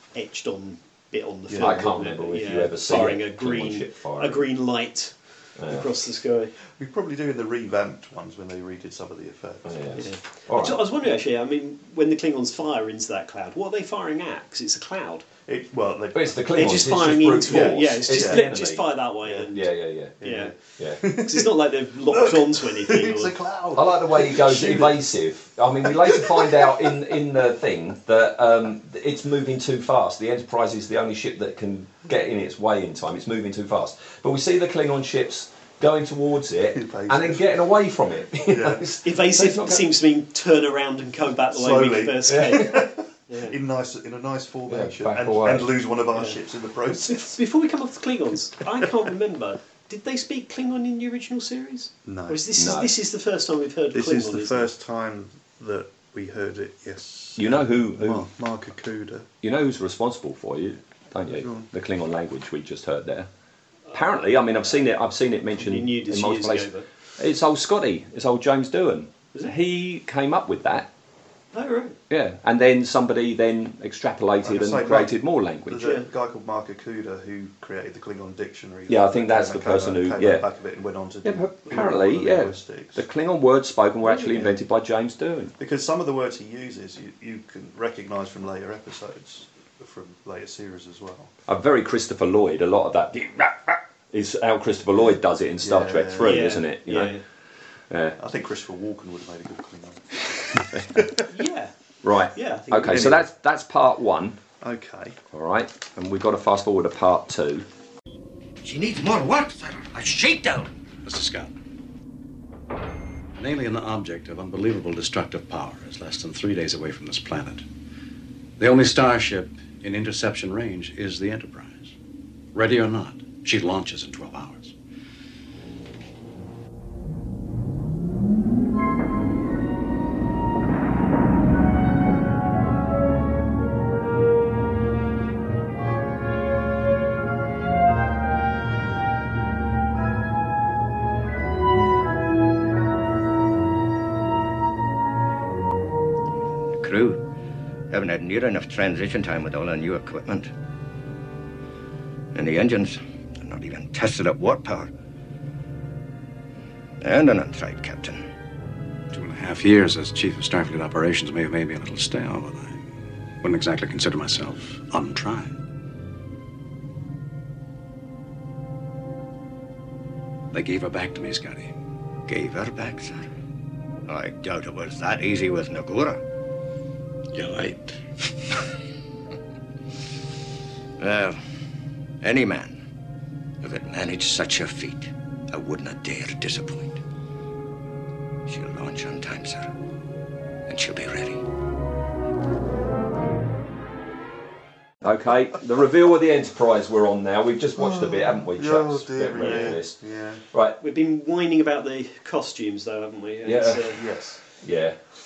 etched on bit on the Yeah. film. I can't wouldn't it? remember if you Yeah, ever see firing it, a Klingon green ship a firing. green light Yeah. across the sky. We probably do in the revamped ones when they redid some of the effects. Oh, Yeah. Yeah. All I was- right. I was wondering actually. I mean, when the Klingons fire into that cloud, what are they firing at? Because it's a cloud. It, well, they, But it's the Klingons. They're just firing into brute it. force. Yeah, it's just the flip, enemy. just fire that way. and- Yeah, yeah, yeah, yeah. Yeah, because it's not like they've Look, locked onto anything. it's or- a cloud. I like the way he goes Shoot it. evasive. I mean, we later find out in in the thing that um, it's moving too fast. The Enterprise is the only ship that can get in its way in time. It's moving too fast. But we see the Klingon ships going towards it Evasive. and then getting away from it. You know, Yeah. it's- it's Evasive not go- seems to mean turn around and come back the way Slowly. we first came. in nice in a nice formation back and, away. and lose one of our ships in the process. Before we come off the Klingons, I can't remember. Did they speak Klingon in the original series? No. Or is this No. this is the first time we've heard This Klingon? is the isn't it? first time that we heard it. Yes. You know who, who Mark, Mark Akuda. you know who's responsible for you, don't you? Sure. The Klingon language we just heard there. Apparently, I mean, I've seen it. I've seen it mentioned You knew this in multiple years places. ago, It's old Scotty. It's old James Doohan. Is it? He came up with that. Oh right. Yeah, and then somebody then extrapolated Like I and say, Mark- created more There's language. a guy called Mark Akuda who created the Klingon dictionary. Yeah, I think that's Came the out- person came who- out yeah. back of it and went on to Yeah, do but apparently, all the yeah, linguistics. the Klingon words spoken were actually Yeah. invented by James Doohan. Because some of the words he uses, you, you can recognise from later episodes, from later series as well. A very Christopher Lloyd. A lot of that is how Christopher Lloyd does it in Star Yeah. Trek Three, yeah. isn't it? You yeah. know? Yeah. I think Christopher Walken would have made a good Klingon. Yeah. Right. Yeah, I think- Okay, so Anyway. that's that's part one. Okay. All right, and we've got to fast forward to part two. She needs more work, sir. A shakedown. Mr. Scott. An alien object of unbelievable destructive power is less than three days away from this planet. The only starship in interception range is the Enterprise. Ready or not, she launches in 12 hours. The crew haven't had near enough transition time with all our new equipment. And the engines are not even tested at warp power. And an untried captain. Two and a half years as chief of Starfleet operations may have made me a little stale, but I wouldn't exactly consider myself untried. They gave her back to me, Scotty. Gave her back, sir. I doubt it was that easy with Nagura. You're right. Well, any man who could manage such a feat, I would not dare disappoint. She'll launch on time, sir. And she'll be ready. Okay, the reveal of the Enterprise we're on now. We've just watched a bit, haven't we, chaps? Oh, dear, Bit ready for this. yeah. yeah. Right, We've been whining about the costumes though, haven't we? And, Yeah. uh, Yes. yeah.